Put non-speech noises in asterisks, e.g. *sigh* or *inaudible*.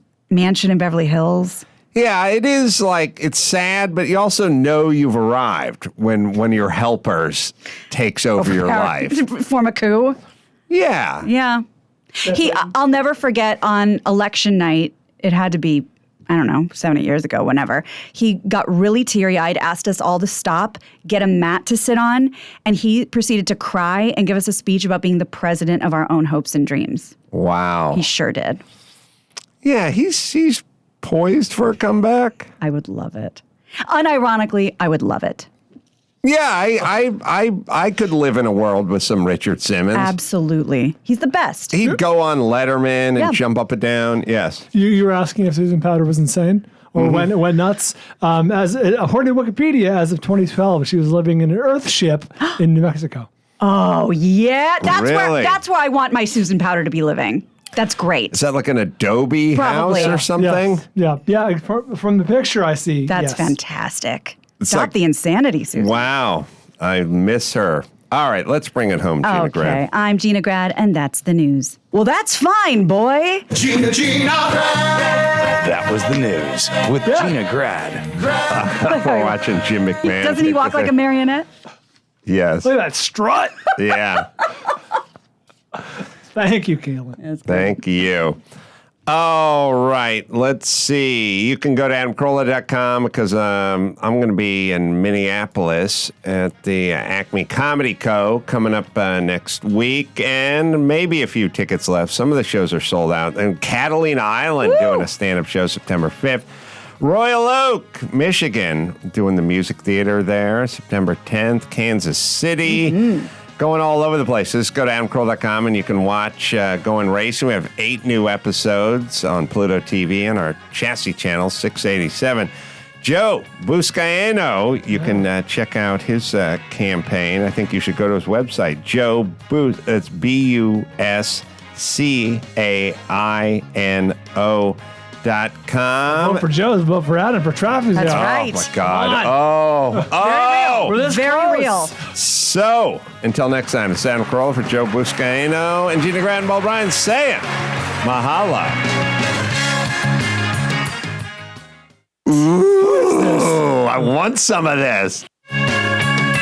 mansion in Beverly Hills. Yeah, it is like it's sad, but you also know you've arrived when one of your helpers takes over your *laughs* Or- life. Form a coup. Yeah. Yeah. He, I- I'll never forget on election night, it had to be, I don't know, seven, eight years ago, whenever. He got really teary eyed, asked us all to stop, get a mat to sit on, and he proceeded to cry and give us a speech about being the president of our own hopes and dreams. Wow. He sure did. Yeah, he's he's poised for a comeback. I would love it. Unironically, I would love it. Yeah, I I I, I could live in a world with some Richard Simmons. Absolutely. He's the best. He'd go on Letterman and Yeah. jump up and down. Yes. You, you were asking if Susan Powder was insane or when it went nuts. Um, as according to Wikipedia, as of 2012, she was living in an *gasps* Earth ship in New Mexico. Oh, yeah. That's where Really? that's where I want my Susan Powder to be living. That's great. Is that like an Adobe Probably. house or something? Yes. Yeah, yeah. like, fr- From the picture I see, That's yes. fantastic. Stop like- the insanity, Susan. Wow. I miss her. All right, let's bring it home, Gina okay, Grant. I'm Gina Grad, and that's the news. Well, that's fine, boy. Gina, Gina. That was the news with Yeah. Gina Grad. We're watching Jim *laughs* McMahon. Doesn't he walk like *laughs* a marionette? *laughs* Yes. Look at that strut. Yeah. Thank you, Kaylin. Thank you. All right, let's see. You can go to adamcarolla.com because um, I'm going to be in Minneapolis at the uh, Acme Comedy Co. coming up uh, next week, and maybe a few tickets left. Some of the shows are sold out. And Catalina Island doing a stand up show September 5th. Royal Oak, Michigan, doing the music theater there September 10th. Kansas City going all over the place. Just go to adamcroll.com and you can watch uh, Going Racing. We have eight new episodes on Pluto TV and our chassis channel, 687. Joe Buscaino, you can uh, check out his uh, campaign. I think you should go to his website, Joe Bus. It's B U S C A I N O dot com. Vote Oh, for Joe's, vote for Adam, for traffic. That's Zone. right. Oh my God! Oh, oh! We're this Very close. real. So, until next time, it's Adam Carolla for Joe Buscaino and Gina Grand Ball Bryan saying, Mahala. Ooh, I want some of this.